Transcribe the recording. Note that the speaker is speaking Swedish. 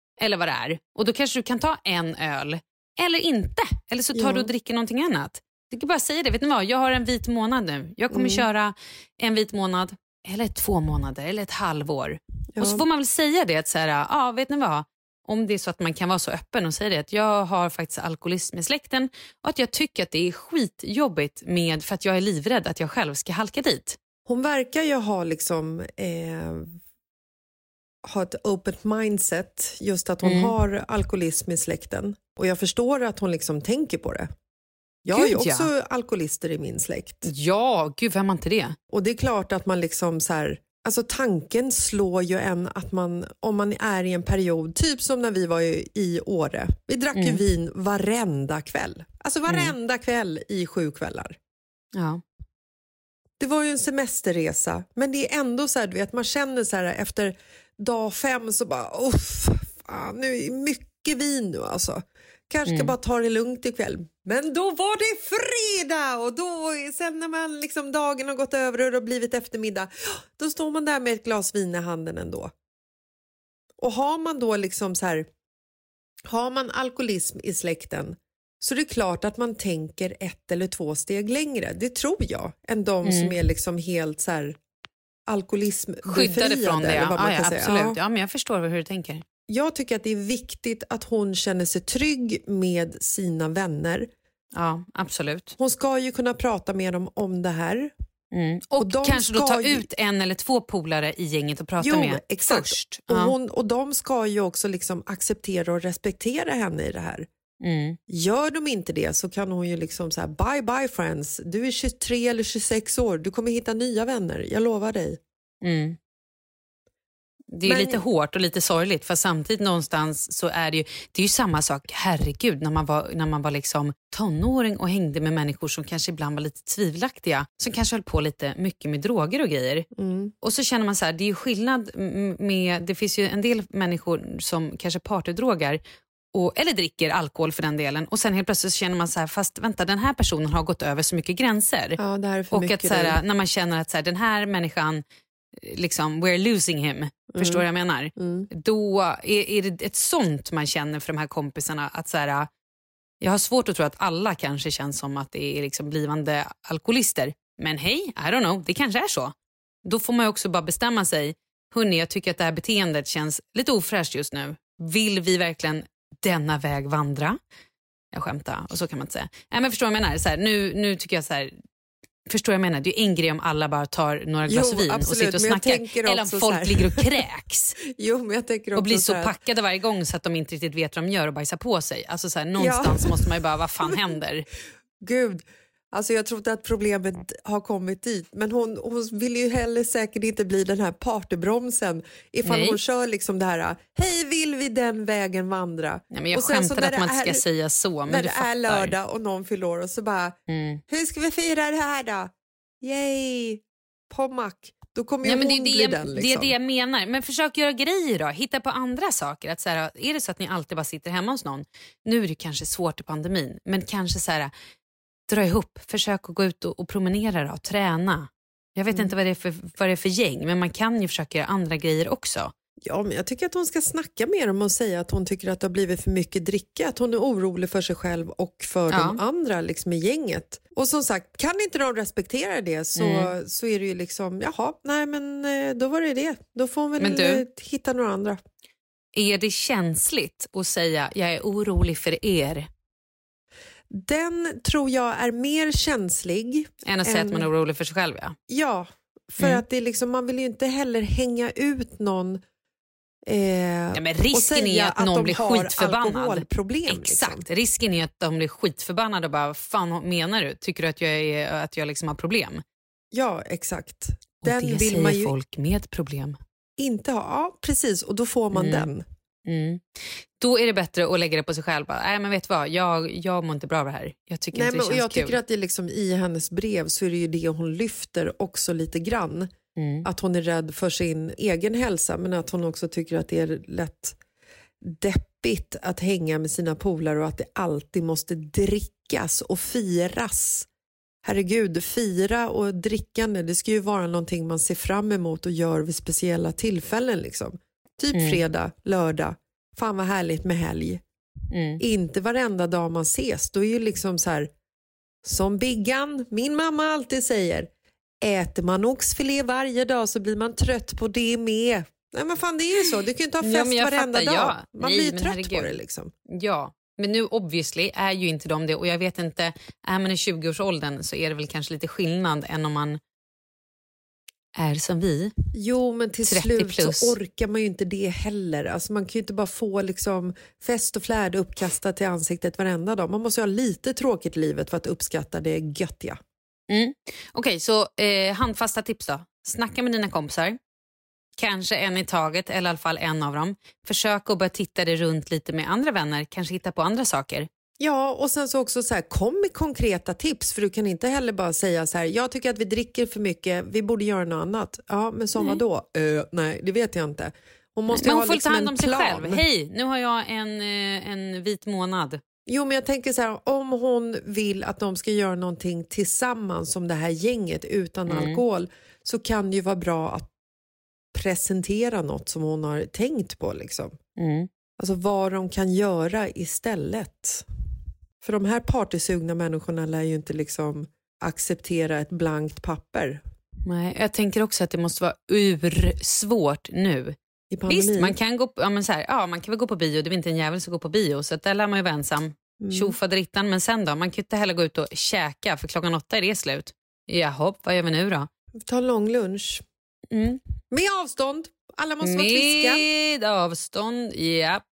Eller vad det är. Och då kanske du kan ta en öl. Eller inte. Eller så tar Ja. du och dricker någonting annat. Du kan bara säga det. Vet ni vad? Jag har en vit månad nu. Jag kommer Mm. köra en vit månad. Eller två månader. Eller ett halvår. Ja. Och så får man väl säga det. Att så här, ja, vet ni vad? om det är så att man kan vara så öppen och säga det att jag har faktiskt alkoholism i släkten och att jag tycker att det är skitjobbigt med för att jag är livrädd att jag själv ska halka dit. Hon verkar ju ha liksom eh, ha ett open mindset, just att hon Mm. har alkoholism i släkten. Och jag förstår att hon liksom tänker på det. Jag har ju Gud, ja. också alkoholister i min släkt. Ja, gud vem har inte det? Och det är klart att man liksom så här, alltså tanken slår ju en att man, om man är i en period, typ som när vi var i, Åre, vi drack ju vin varenda kväll. Alltså varenda kväll i sju kvällar. Ja. Det var ju en semesterresa, men det är ändå så här, du vet, man känner så här efter dag fem så bara, uff, fan, nu är det mycket vin nu alltså. Kanske ska bara ta det lugnt ikväll. Men då var det fredag och då, sen när man liksom dagen har gått över och det har blivit eftermiddag, då står man där med ett glas vin i handen ändå. Och har man då liksom så här, har man alkoholism i släkten så det är klart att man tänker ett eller två steg längre, det tror jag, än de Mm. som är liksom helt så här alkoholismbefriade. Skyddade från det. Ja. Ja, ja, absolut. Ja. Ja, men jag förstår hur du tänker. Jag tycker att det är viktigt att hon känner sig trygg med sina vänner. Ja, absolut. Hon ska ju kunna prata med dem om det här. Mm. Och, Och de kanske då ta ju- ut en eller två polare i gänget och prata Jo, med exakt. först. Och, Ja. hon, och de ska ju också liksom acceptera och respektera henne i det här. Mm. Gör de inte det så kan hon ju liksom säga bye bye friends, du är 23 eller 26 år, du kommer hitta nya vänner, jag lovar dig. Mm. Det är Men- lite hårt och lite sorgligt för samtidigt någonstans så är det ju, det är ju samma sak, herregud, när man var, när man var liksom tonåring och hängde med människor som kanske ibland var lite tvivelaktiga, som kanske höll på lite mycket med droger och grejer. Mm. Och så känner man så här, det är ju skillnad med, det finns ju en del människor som kanske partydrogar och, eller dricker alkohol för den delen och sen helt plötsligt känner man så här, fast vänta den här personen har gått över så mycket gränser. Ja, Och att så här, när man känner att så här, den här människan, liksom, we're losing him, förstår du vad jag menar? Mm. Då är, är det ett sånt man känner för de här kompisarna. att så här, Jag har svårt att tro att alla kanske känns som att det är liksom blivande alkoholister. Men hej, I don't know, det kanske är så. Då får man också bara bestämma sig. Hörrni, jag tycker att det här beteendet känns lite ofräscht just nu. Vill vi verkligen denna väg vandra? Jag skämtar, och så kan man inte säga. Nej, men förstår vad jag menar? Så här, nu, nu tycker jag så här, Förstår jag menar? Det är en grej om alla bara tar några glas Jo, vin och absolut, sitter och men jag snackar. Eller om så folk ligger och kräks Jo, men jag tänker också och blir så här, packade varje gång så att de inte riktigt vet vad de gör och bajsar på sig. Alltså så här, någonstans måste man ju bara, vad fan händer? Gud, alltså jag tror inte att problemet har kommit dit. Men hon, hon vill ju heller säkert inte bli den här partybromsen ifall Nej. hon kör liksom det här, hej vill vi den vägen vandra? Nej, men jag Och sen så skämtade när att man det inte ska är- säga så, men när det fattar. är lördag och någon fyller år och så bara, Mm. hur ska vi fira det här då? Yay, Pommac. Då kommer ju det, hon det, bli jag- den. det Liksom. är det jag menar. Men försök göra grejer då. Hitta på andra saker. Att så här, är det så att ni alltid bara sitter hemma hos någon, nu är det kanske svårt i pandemin, men kanske så här, dra ihop, försök att gå ut och, och promenera då, träna. Jag Mm. vet inte vad det, är för, vad det är för gäng, men man kan ju försöka göra andra grejer också. Ja, men jag tycker att hon ska snacka med dem och säga att hon tycker att det har blivit för mycket dricka, att hon är orolig för sig själv och för Ja. de andra liksom, i gänget. Och som sagt, kan inte de respektera det så, Mm. så är det ju liksom, jaha, nej men eh, då var det det. Då får hon väl du- eh, hitta några andra. Är det känsligt att säga jag är orolig för er Den tror jag är mer känslig. än att säga En- att man är orolig för sig själv? Ja. Ja, för Mm. att det är liksom, man vill ju inte heller hänga ut någon eh, Ja, men och risken är säga att någon de blir har skitförbannad. Exakt. Liksom. Risken är att de blir skitförbannade och bara, vad fan menar du? Tycker du att jag, är, att jag liksom har problem? Ja, exakt. Och Den det vill säger man ju folk med problem. inte ha. Ja, precis. Och då får man Mm. den. Mm. Då är det bättre att lägga det på sig själv. Nej, men vet vad? Jag, jag mår inte bra av det här. Jag tycker Nej, inte men, det och känns jag kul. tycker att det är liksom, I hennes brev så är det ju det hon lyfter också lite grann. Mm. Att hon är rädd för sin egen hälsa men att hon också tycker att det är lätt deppigt att hänga med sina polare och att det alltid måste drickas och firas. Herregud, fira och drickande det ska ju vara någonting man ser fram emot och gör vid speciella tillfällen. Liksom. Typ Mm. fredag, lördag. Fan vad härligt med helg. Mm. Inte varenda dag man ses. Då är ju liksom så här, som Biggan, min mamma alltid säger, äter man oxfilé varje dag så blir man trött på det med. Nej men fan det är ju så, du kan ju inte ha Ja, fest jag varenda fattar, dag. ja. Man Nej, blir ju trött herregud. på det liksom. Ja, men nu obviously är ju inte de det och jag vet inte, är man i 20-årsåldern så är det väl kanske lite skillnad än om man är som vi. Jo, men till 30 slut plus. så orkar man ju inte det heller. Alltså man kan ju inte bara få liksom fest och flärd uppkastat till ansiktet varenda dag. Man måste ju ha lite tråkigt i livet för att uppskatta det göttiga. Mm. Okej, så eh, handfasta tips då. Snacka med dina kompisar. Kanske en i taget, eller i alla fall en av dem. Försök att börja titta dig runt lite med andra vänner. Kanske hitta på andra saker. Ja, och sen så också så här, kom med konkreta tips för du kan inte heller bara säga så här, jag tycker att vi dricker för mycket, vi borde göra något annat. Ja, men som Nej. vadå? Uh, nej, det vet jag inte. Hon måste Men ha hon får liksom ta hand om sig plan. själv. Hej, nu har jag en, eh, en vit månad. Jo, men jag tänker så här, om hon vill att de ska göra någonting tillsammans som det här gänget utan Mm. alkohol så kan det ju vara bra att presentera något som hon har tänkt på. Liksom. Mm. Alltså vad de kan göra istället. För de här partysugna människorna lär ju inte liksom acceptera ett blankt papper Nej, jag tänker också att det måste vara ursvårt nu. i pandemin. Visst, man kan, gå, på- ja, men så här, ja, man kan väl gå på bio, det är inte en jävel som går på bio, så där lär man ju vara ensam. Mm. Tjofaderittan, men sen då? Man kan ju inte heller gå ut och käka, för klockan åtta är det slut. Jaha, vad gör vi nu då? Ta en lång lunch. Mm. Med avstånd. Alla måste vara friska. Med avstånd, ja.